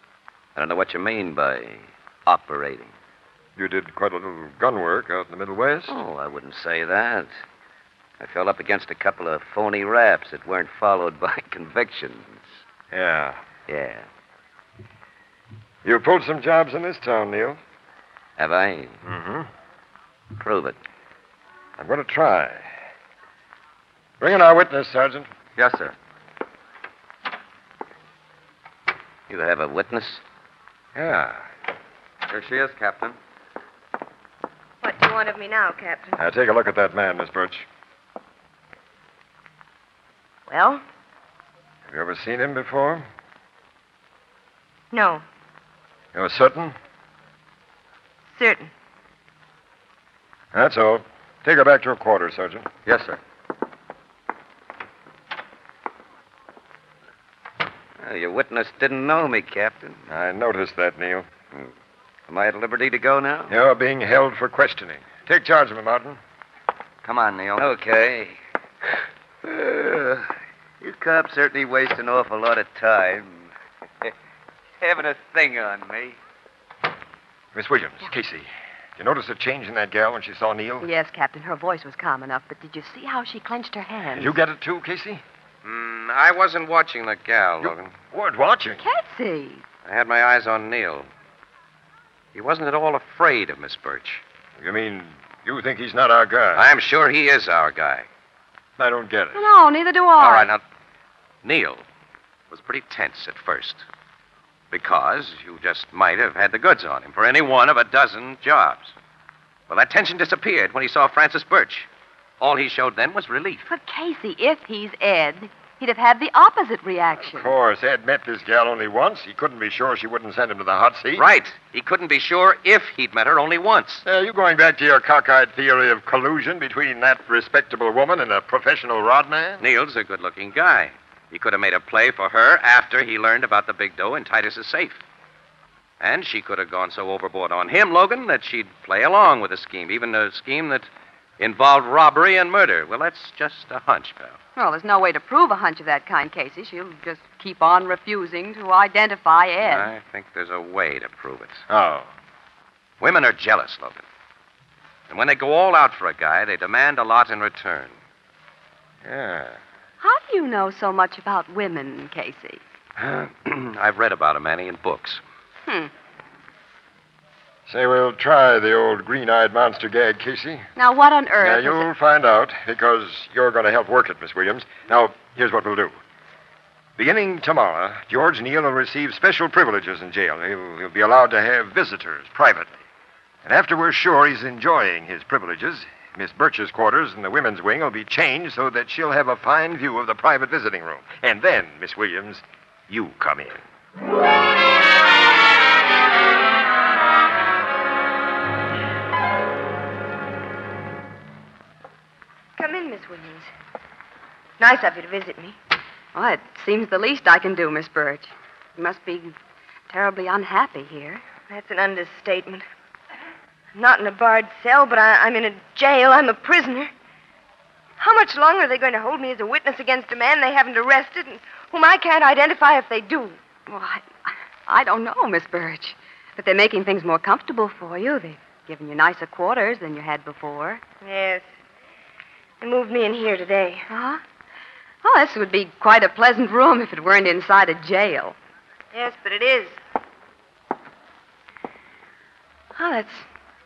I don't know what you mean by operating. You did quite a little gun work out in the Middle West. Oh, I wouldn't say that. I fell up against a couple of phony raps that weren't followed by convictions. Yeah. Yeah. You pulled some jobs in this town, Neil. Have I? Mm-hmm. Prove it. I'm going to try. Bring in our witness, Sergeant. Yes, sir. You have a witness? Yeah. Here she is, Captain. What do you want of me now, Captain? Now, take a look at that man, Miss Birch. Well, Have you ever seen him before? no, You're certain? certain. That's all. Take her back to her quarters, Sergeant. Yes, sir. Oh, your witness didn't know me, Captain. I noticed that, Neil. Am I at liberty to go now? You're being held for questioning. Take charge of him, Martin. Come on, Neil. Okay. Uh, you cops certainly waste an awful lot of time. Having a thing on me. Miss Williams, Casey. You notice a change in that gal when she saw Neil? Yes, Captain, her voice was calm enough, but did you see how she clenched her hands? You get it too, Casey? Mm, I wasn't watching the gal, Logan. Word watching. Casey! I had my eyes on Neil. He wasn't at all afraid of Miss Birch. You mean you think he's not our guy? I'm sure he is our guy. I don't get it. No, neither do I. All right, now, Neil was pretty tense at first because you just might have had the goods on him for any one of a dozen jobs. Well, that tension disappeared when he saw Francis Birch. All he showed then was relief. But Casey, if he's Ed, he'd have had the opposite reaction. Of course, Ed met this gal only once. He couldn't be sure she wouldn't send him to the hot seat. Right. He couldn't be sure if he'd met her only once. Are you going back to your cockeyed theory of collusion between that respectable woman and a professional rod man? Neil's a good looking guy. He could have made a play for her after he learned about the big dough in Titus's safe. And she could have gone so overboard on him, Logan, that she'd play along with the scheme, even a scheme that Involved robbery and murder. Well, that's just a hunch, pal. Well, there's no way to prove a hunch of that kind, Casey. She'll just keep on refusing to identify Ed. I think there's a way to prove it. Oh. Women are jealous, Logan. And when they go all out for a guy, they demand a lot in return. Yeah. How do you know so much about women, Casey? I've read about 'em, Annie, in books. Hmm. Say, we'll try the old green eyed monster gag, Casey. Now, what on Now, earth? is you'll find out because you're going to help work it, Miss Williams. Now, here's what we'll do. Beginning tomorrow, George Neal will receive special privileges in jail. He'll, he'll be allowed to have visitors privately. And after we're sure he's enjoying his privileges, Miss Birch's quarters in the women's wing will be changed so that she'll have a fine view of the private visiting room. And then, Miss Williams, you come in. Come in, Miss Williams. Nice of you to visit me. Well, Oh, it seems the least I can do, Miss Birch. You must be terribly unhappy here. That's an understatement. I'm not in a barred cell, but I, I'm in a jail. I'm a prisoner. How much longer are they going to hold me as a witness against a man they haven't arrested and whom I can't identify if they do? Well, I, I don't know, Miss Birch. But they're making things more comfortable for you. They've given you nicer quarters than you had before. Yes. They moved me in here today. Huh? Uh-huh. Oh, this would be quite a pleasant room if it weren't inside a jail. Yes, but it is. Oh, that's